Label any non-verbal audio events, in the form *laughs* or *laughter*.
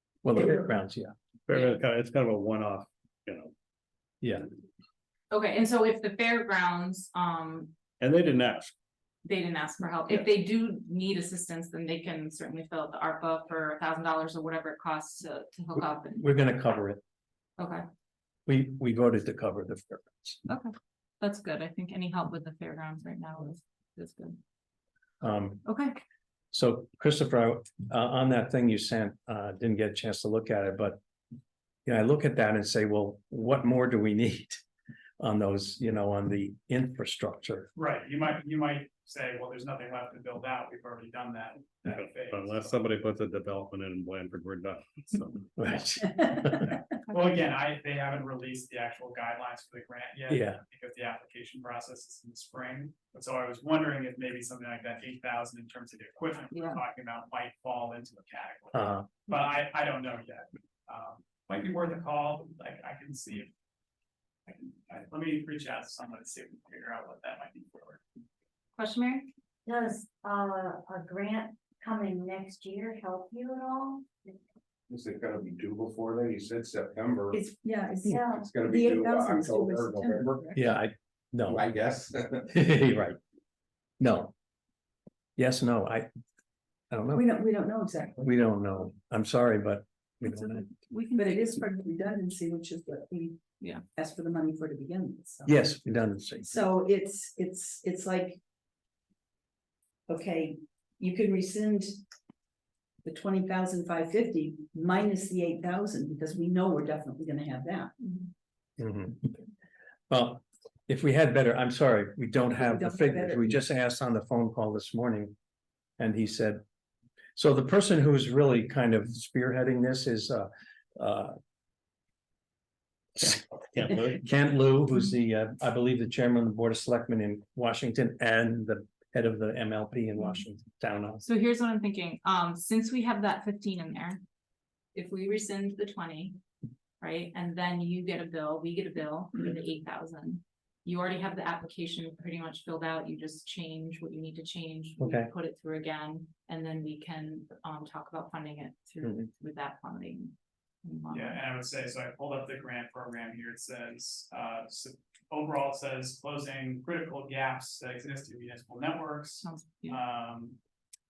Well, the Yeah. fairgrounds, yeah, But it's kind of, it's kind of a one-off, you know, yeah. Okay, and so if the fairgrounds, um, and they didn't ask. they didn't ask for help, Yeah. if they do need assistance, then they can certainly fill out the ARPA for a thousand dollars or whatever it costs to, to hook up and, We're gonna cover it. okay. We, we voted to cover the fairgrounds. Okay, that's good. I think any help with the fairgrounds right now is, is good. Um, Okay, so Christopher, I- uh, on that thing you sent, uh, didn't get a chance to look at it, but. Yeah, I look at that and say, well, what more do we need? *laughs* On those, you know, on the infrastructure. Right, you might, you might say, well, there's nothing left to build out, we've already done that. that phase. Unless somebody puts a development in Blandford, we're done. So, Right, *laughs* Well, again, I, they haven't released the actual guidelines for the grant yet. yeah, Because the application process is in the spring, and so I was wondering if maybe something like that eight thousand in terms of the equipment we're Yeah. talking about might fall into the category. uh, But I, I don't know yet, um, might be worth a call, like, I can see if. I can, I- let me reach out to someone and see if we can figure out what that might be for. question, Mary? Does uh a grant coming next year help you at all? Is it gonna be due before then? You said September. It's, yeah, it's. Yeah. It's gonna the be due by 8,000 is due in October, September, November, correct? yeah, I, no, *laughs* I guess. right. No. Yes, no, I, I don't know. We don't, we don't know exactly, We don't know. I'm sorry, but we It's don't know. okay. We can. but it is part of redundancy, which is what we. Yeah. Asked for the money for to begin with. so. Yes, redundancy. So it's, it's, it's like. Okay, you can rescind. The twenty thousand five fifty minus the eight thousand, because we know we're definitely gonna have that. Mhm. Well, if we had better, I'm sorry, we don't have the don't have figures. better. We just asked on the phone call this morning. And he said, so the person who's really kind of spearheading this is uh, uh, *laughs* Can't lose. Kent Lou, who's the, uh, I believe, the chairman of the Board of Selectmen in Washington and the head of the MLP Mm-hmm. in Washington Town Hall. So here's what I'm thinking, um, since we have that fifteen in there. If we rescind the twenty, right, and then you get a bill, we get a bill for the eight thousand. You already have the application pretty much filled out, you just change what you need to change. we Okay. Put it through again, and then we can, um, talk about funding it through, with that funding. Yeah, and I would say, so I pulled up the grant program here, it says, uh, s- overall it says closing critical gaps that exist in municipal networks. Sounds, yeah, Um,